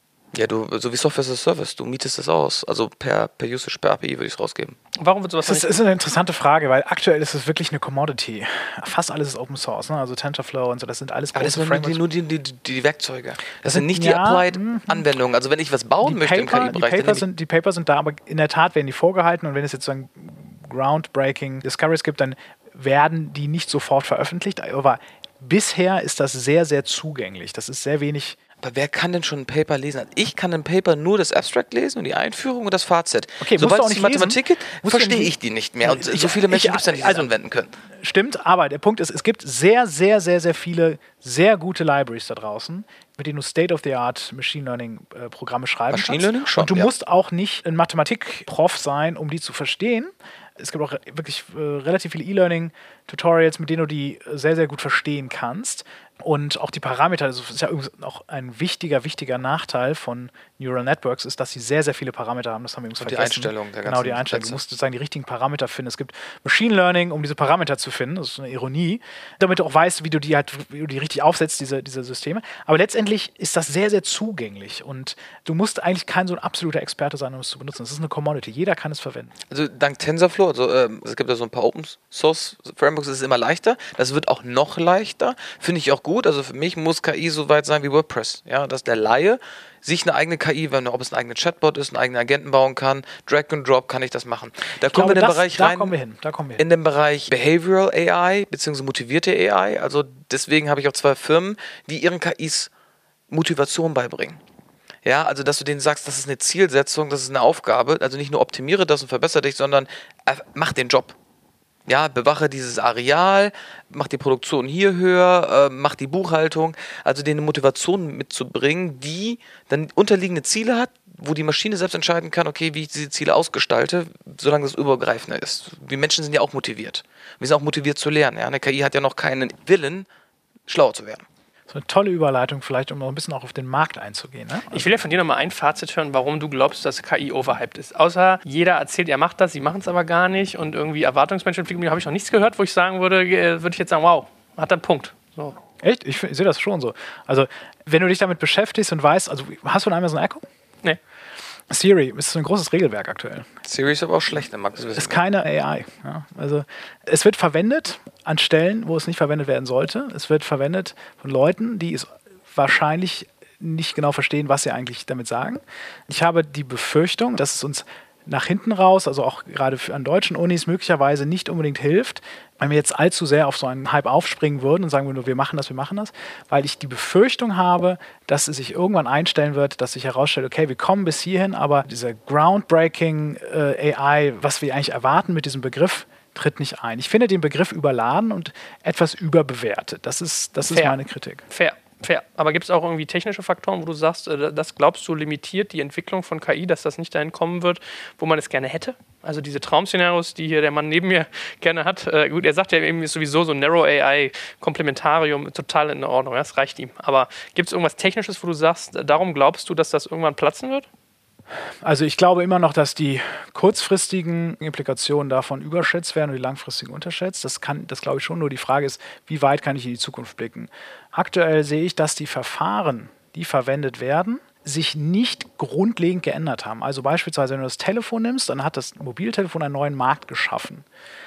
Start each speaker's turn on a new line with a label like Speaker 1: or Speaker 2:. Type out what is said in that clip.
Speaker 1: Ja, du, so wie Software as a Service, du mietest das aus. Also per, per Usage, per API würde ich es rausgeben.
Speaker 2: Warum wird sowas
Speaker 3: Das ist, eine interessante Frage, weil aktuell ist es wirklich eine Commodity. Fast alles ist Open Source, ne? also TensorFlow und so, das sind alles
Speaker 1: Aber das
Speaker 3: große
Speaker 1: sind nur die,
Speaker 3: Frameworks.
Speaker 1: nur die, die, die, die Werkzeuge. Das,
Speaker 3: Das
Speaker 1: sind
Speaker 3: sind-
Speaker 1: nicht die
Speaker 3: ja,
Speaker 1: Applied
Speaker 3: mhm.
Speaker 1: Anwendungen. Also wenn ich was bauen
Speaker 3: die
Speaker 1: möchte im
Speaker 3: Paper, die,
Speaker 1: KI-Bereich, dann
Speaker 3: Paper sind, die Paper sind da, aber in der Tat werden die vorgehalten und wenn es jetzt so ein groundbreaking Discoveries gibt, dann werden die nicht sofort veröffentlicht. Aber bisher ist das sehr, sehr zugänglich. Das ist sehr wenig.
Speaker 1: Aber wer kann denn schon ein Paper lesen? Ich kann ein Paper nur das Abstract lesen und die Einführung und das Fazit.
Speaker 3: Okay, musst
Speaker 1: Sobald es die. Mathematik gibt, verstehe ich die nicht mehr. Und
Speaker 3: Ich-
Speaker 1: so viele Menschen gibt es ja nicht, die
Speaker 3: also-
Speaker 1: das anwenden können.
Speaker 3: Stimmt, aber der Punkt ist, es gibt sehr, sehr, sehr, sehr viele sehr gute Libraries da draußen, mit denen du State-of-the-Art Machine Learning-Programme schreiben
Speaker 1: Machine
Speaker 3: kannst.
Speaker 1: Learning schon,
Speaker 3: Und du
Speaker 1: ja.
Speaker 3: musst auch nicht ein Mathematik-Prof sein, um die zu verstehen. Es gibt auch wirklich äh, relativ viele E-Learning-Tutorials, mit denen du die äh, sehr, sehr gut verstehen kannst. Und auch die Parameter, also das ist ja übrigens auch ein wichtiger, wichtiger Nachteil von Neural Networks, ist, dass sie sehr, sehr viele Parameter haben. Das haben wir übrigens
Speaker 1: Und die
Speaker 3: vergessen.
Speaker 1: Einstellung der
Speaker 3: Genau, die
Speaker 1: ganzen
Speaker 3: Einstellung. Du
Speaker 1: Sätze.
Speaker 3: musst sozusagen die richtigen Parameter finden. Es gibt Machine Learning, um diese Parameter zu finden. Das ist eine Ironie. Damit du auch weißt, wie du die halt, wie du die richtig aufsetzt, diese, diese Systeme. Aber letztendlich ist das sehr, sehr zugänglich. Und du musst eigentlich kein so ein absoluter Experte sein, um es zu benutzen. Es ist eine Commodity. Jeder kann es verwenden.
Speaker 1: Also dank TensorFlow, also ähm, es gibt ja so ein paar Open Source Frameworks, ist es immer leichter. Das wird auch noch leichter. Finde ich auch gut. Also für mich muss KI so weit sein wie WordPress. Ja, dass der Laie sich eine eigene KI, wenn, ob es ein eigener Chatbot ist, einen eigenen Agenten bauen kann, Drag and Drop kann ich das machen. Da
Speaker 3: Ich
Speaker 1: kommen wir in den
Speaker 3: das,
Speaker 1: Bereich
Speaker 3: da
Speaker 1: rein.
Speaker 3: kommen wir hin. Da kommen wir hin.
Speaker 1: in dem Bereich Behavioral AI bzw. motivierte AI. Also deswegen habe ich auch zwei Firmen, die ihren KIs Motivation beibringen. Ja, also dass du denen sagst, das ist eine Zielsetzung, das ist eine Aufgabe. Also nicht nur optimiere das und verbessere dich, sondern mach den Job. Ja, bewache dieses Areal, mach die Produktion hier höher, äh, mach die Buchhaltung. Also denen eine Motivation mitzubringen, die dann unterliegende Ziele hat, wo die Maschine selbst entscheiden kann, okay, wie ich diese Ziele ausgestalte, solange das übergreifender ist. Wir Menschen sind ja auch motiviert. Wir sind auch motiviert zu lernen. Ja? Eine KI hat ja noch keinen Willen, schlauer zu werden.
Speaker 3: So eine tolle Überleitung, vielleicht, um noch ein bisschen auch auf den Markt einzugehen. Ne?
Speaker 2: Ich will ja von dir nochmal ein Fazit hören, warum du glaubst, dass KI overhyped ist. Außer jeder erzählt, er macht das, sie machen es aber gar nicht und irgendwie Erwartungsmenschenentwicklung habe ich noch nichts gehört, wo ich sagen würde, äh, würde ich jetzt sagen, wow, hat einen Punkt. So.
Speaker 3: Echt? Ich, ich sehe das schon so. Also, wenn du dich damit beschäftigst und weißt, also hast du ein Amazon Echo?
Speaker 2: Nee.
Speaker 3: Siri ist so ein großes Regelwerk aktuell.
Speaker 1: Siri ist aber auch schlecht, ne? Das wissen
Speaker 3: ist keine AI. Ja. Also es wird verwendet an Stellen, wo es nicht verwendet werden sollte. Es wird verwendet von Leuten, die es wahrscheinlich nicht genau verstehen, was sie eigentlich damit sagen. Ich habe die Befürchtung, dass es uns nach hinten raus, also auch gerade an deutschen Unis möglicherweise nicht unbedingt hilft, wenn wir jetzt allzu sehr auf so einen Hype aufspringen würden und sagen würden, wir machen das, wir machen das, weil ich die Befürchtung habe, dass es sich irgendwann einstellen wird, dass sich herausstellt, okay, wir kommen bis hierhin, aber diese groundbreaking äh, AI, was wir eigentlich erwarten mit diesem Begriff, tritt nicht ein. Ich finde den Begriff überladen und etwas überbewertet. Das ist, das ist meine Kritik.
Speaker 2: Fair. Fair. Aber gibt es auch irgendwie technische Faktoren, wo du sagst, äh, das glaubst du limitiert die Entwicklung von KI, dass das nicht dahin kommen wird, wo man es gerne hätte? Also diese Traum-Szenarios, die hier der Mann neben mir gerne hat. Äh, gut, er sagt ja eben ist sowieso so Narrow AI, Komplementarium, total in Ordnung. Das reicht ihm. Aber gibt es irgendwas Technisches, wo du sagst, darum glaubst du, dass das irgendwann platzen wird?
Speaker 3: Also ich glaube immer noch, dass die kurzfristigen Implikationen davon überschätzt werden und die langfristigen unterschätzt. Das kann, das glaube ich schon. Nur die Frage ist, wie weit kann ich in die Zukunft blicken? Aktuell sehe ich, dass die Verfahren, die verwendet werden, sich nicht grundlegend geändert haben. Also beispielsweise, wenn du das Telefon nimmst, dann hat das Mobiltelefon einen neuen Markt geschaffen,